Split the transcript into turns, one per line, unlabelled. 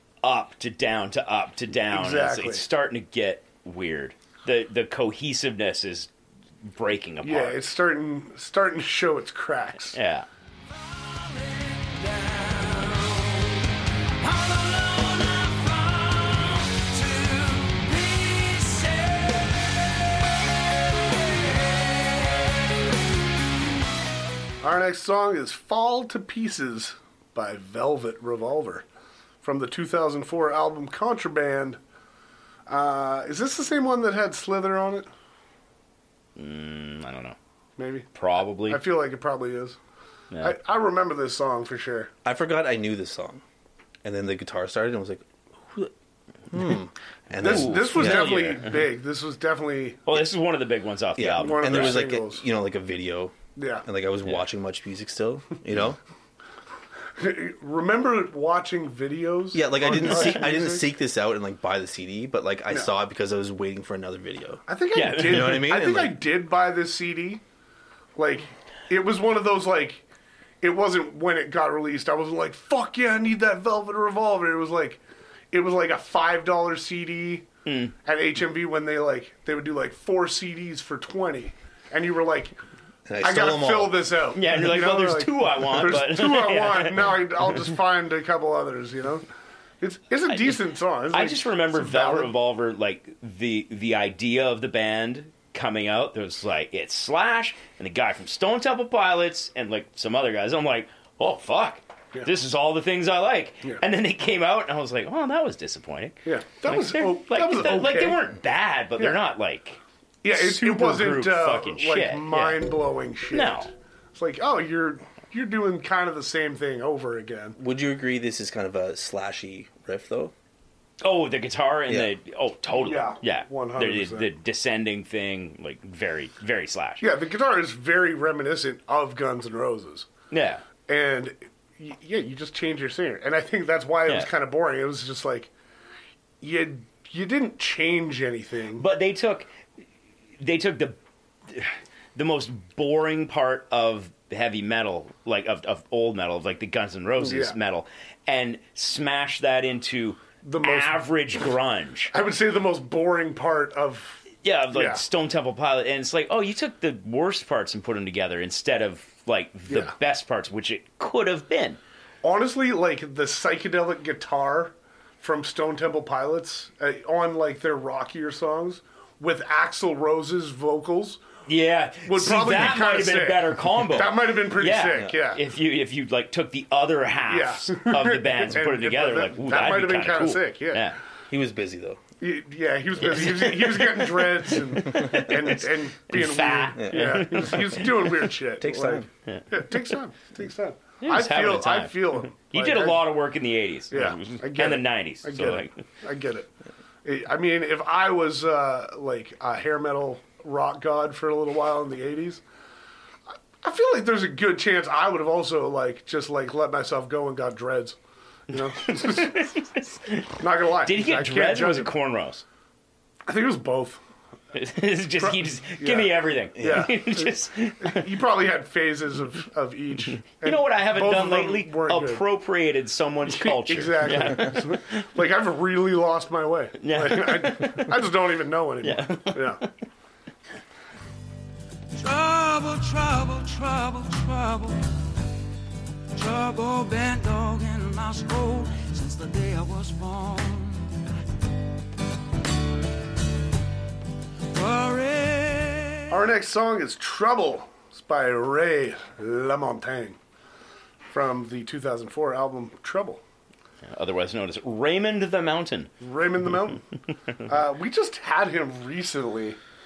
up to down to up to down. It's-
Exactly.
It's, starting to get weird. The the cohesiveness is breaking apart.
yeah, it's starting starting to show its cracks.
yeah.
Our next song is Fall to Pieces by Velvet Revolver from the 2004 album Contraband. Uh, is this the same one that had Slither on it?
Mm, I don't know.
Maybe.
Probably.
I feel like it probably is.
Yeah.
I, I remember this song for sure.
I forgot I knew this song, and then the guitar started and I was like, "Who?" the- Hmm. And
This
then-
this was
yeah.
definitely
Yeah.
big. This was definitely
well, this is one of the big ones off the
yeah.
album.
One of
and there
their
was like a,
singles.
you know like a video,
yeah.
and like I was watching much music still, you know.
Remember watching videos?
Yeah, like I
on
didn't
Much
seek, I didn't
Music?
seek this out and like buy the CD, but like I saw it because I was waiting for another video.
I think I
Yeah,
did.
you
know what I mean?
I think
And,
I
like-
did buy this CD. Like, it was one of those like, it wasn't when it got released. I was like, fuck yeah, I need that Velvet Revolver. It was like, it was like a five dollar CD
Hmm.
at HMV when they like they would do like four CDs for twenty, and you were like,
And
I,
stole
gotta
'em
fill
all.
this out.
Yeah, and you're like, well, there's two I want,
There's
but-
two I
Yeah.
want. Now I, I'll just find a couple others. You know, it's it's a decent song. It's
I
like-
just remember
it's a
Velvet
ballad.
Revolver, like the the idea of the band coming out. There was like it's Slash and the guy from Stone Temple Pilots and like some other guys. I'm like, oh fuck,
Yeah.
this is all the things I like.
Yeah.
And then they came out, and I was like, oh, that was disappointing.
Yeah, that
Like,
was
they're-
o-
like,
that was
they're- like they
okay.
weren't bad, but they're
Yeah.
not like
Yeah, it, it
super
wasn't
group
uh,
fucking
like
shit, yeah.
mind blowing shit.
no.
It's like, oh, you're you're doing kind of the same thing over again.
Would you agree this is kind of a slashy riff though?
Oh, the guitar and
Yeah.
the oh, totally,
Yeah,
yeah, yeah.
100%.
The, the descending thing, like very, very Slash.
Yeah, the guitar is very reminiscent of Guns N' Roses,
yeah.
and y- yeah, you just change your singer, and I think that's why it was
Yeah.
kind of boring. It was just like you you didn't change anything.
but they took they took the the most boring part of heavy metal like of, of old metal of like the guns N' roses
Yeah.
metal and smashed that into
The
the
most-
most average grunge
I would say the most boring part of
yeah of like
Yeah.
stone temple pilot and it's like oh you took the worst parts and put them together instead of like the
Yeah.
best parts which it could have been
honestly, like the psychedelic guitar from Stone Temple Pilots uh, on like their rockier songs with Axl Rose's vocals.
yeah
Would
See,
probably be
that might
kinda
have been
sick.
a better combo
That might have been pretty sick, yeah.
if you if you like took the other half
Yeah.
of the bands and, put
And-
them together
and
like
that-
ooh,
that
that'd
might have
be
been
kind
kinda
of
sick, yeah.
yeah
He was busy though.
Y- Yeah, he was busy. He was, he was getting dreads and and, and being
fat.
weird. Yeah, he, was, he was doing weird shit.
Takes time.
Yeah. it takes time. takes time. I
was having
feel.
a time.
I feel him.
He
Like,
did a
I-
lot of work in the '80s,
Yeah, I get
and
it.
the '90s.
I get
so
it.
like,
I get it. I- I mean, if I was uh, like a hair metal rock god for a little while in the '80s, I- I feel like there's a good chance I would have also like just like let myself go and got dreads. You know, not gonna lie.
did he
I
get
can't
dreads or
judge
was it
him.
cornrows?
I think it was both.
it's just he just give me
yeah.
everything.
Yeah.
just you
You probably had phases of, of each. And
know what I haven't
both
done
of them
lately?
weren't good.
Appropriated someone's culture.
Exactly. like I've really lost my way.
Yeah.
Like, I, I just don't even know anymore. Yeah.
Trouble, trouble, trouble, trouble. Trouble been dogging my soul since the day I was born. Worry.
Our next song is Trouble. It's by Ray LaMontagne from the 2004 album Trouble.
Otherwise known as Raymond the Mountain.
Raymond the Mountain. uh, we just had him recently,